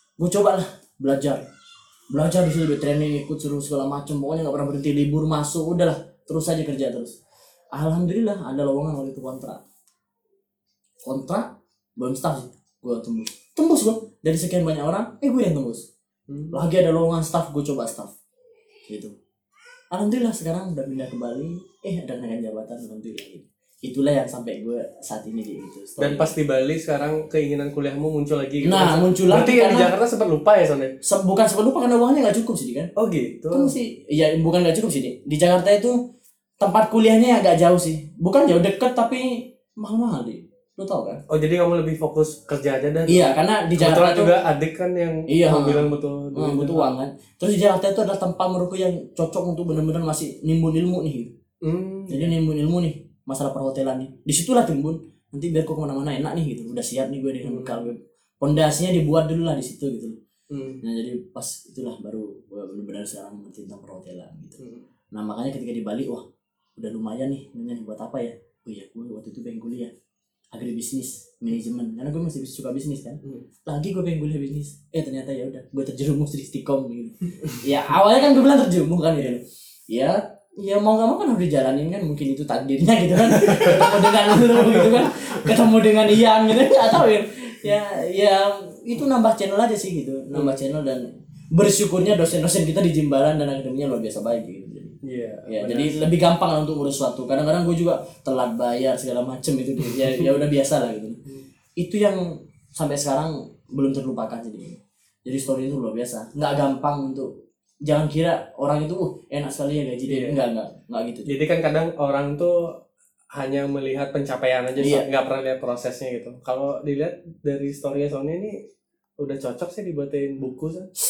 Gue coba lah belajar. Belajar di situ training ikut suruh segala macam pokoknya nggak pernah berhenti libur masuk udahlah terus aja kerja terus. Alhamdulillah ada lowongan waktu itu kontrak. Kontrak? Belum staff sih. Gue tembus. Tembus gue dari sekian banyak orang eh gue yang tembus. Hmm. lagi ada lowongan staff gue coba staff. Gitu. Alhamdulillah sekarang udah pindah ke Bali. Eh ada kenaikan jabatan alhamdulillah. gitu. Itulah yang sampai gue saat ini di itu Dan pas di Bali sekarang keinginan kuliahmu muncul lagi gitu. Nah, muncul lagi Berarti yang di Jakarta sempat lupa ya Sonnya? Se- bukan sebelum karena uangnya nggak cukup sih kan Oh gitu. itu sih ya bukan nggak cukup sih Dik. di Jakarta itu tempat kuliahnya agak jauh sih bukan jauh deket tapi mahal-mahal deh lo tau kan Oh jadi kamu lebih fokus kerja aja dan iya karena di Jakarta tuh juga adik kan yang Iya. bilang butuh Hmm, butuh uang kan terus di Jakarta itu adalah tempat menurutku yang cocok untuk benar-benar masih nimbun ilmu nih gitu. Hmm. jadi nimbun ilmu nih masalah perhotelan nih. Di situlah timbun nanti biar kau ke mana-mana enak nih gitu. Udah siap nih gue dengan Hmm. bekal gue pondasinya dibuat dulu lah di situ gitu Hmm. nah jadi pas itulah baru gue benar-benar sekarang mengerti tentang perhotelan gitu. Hmm. nah makanya ketika di Bali wah udah lumayan nih ini buat apa ya? Oh iya gue waktu itu pengen kuliah agribisnis manajemen. Karena gue masih suka bisnis kan. Hmm. lagi gue pengen kuliah bisnis. Eh ternyata ya udah gue terjerumus di stikom gitu. Ya awalnya kan gue bilang terjerumus kan gitu. Ya ya mau gak mau kan harus dijalanin kan mungkin itu takdirnya gitu kan. Ketemu dengan lu gitu kan. Ketemu dengan Ian gitu nggak tahu ya. Ya ya itu nambah channel aja sih gitu. Nambah channel dan bersyukurnya dosen-dosen kita di Jimbaran dan akademinya luar biasa baik gitu. Jadi Iya. ya benar. jadi lebih gampang lah untuk ngurus sesuatu kadang-kadang gue juga telat bayar segala macem itu ya ya udah biasa lah gitu. Itu yang sampai sekarang belum terlupakan jadi jadi story itu luar biasa. Nggak gampang untuk jangan kira orang itu uh enak sekali ya gaji dia Iya. enggak enggak enggak gitu Jadi kan kadang orang tuh hanya melihat pencapaian aja, Iya. nggak pernah lihat prosesnya gitu. Kalau dilihat dari story Sony ini udah cocok sih dibuatin buku sih.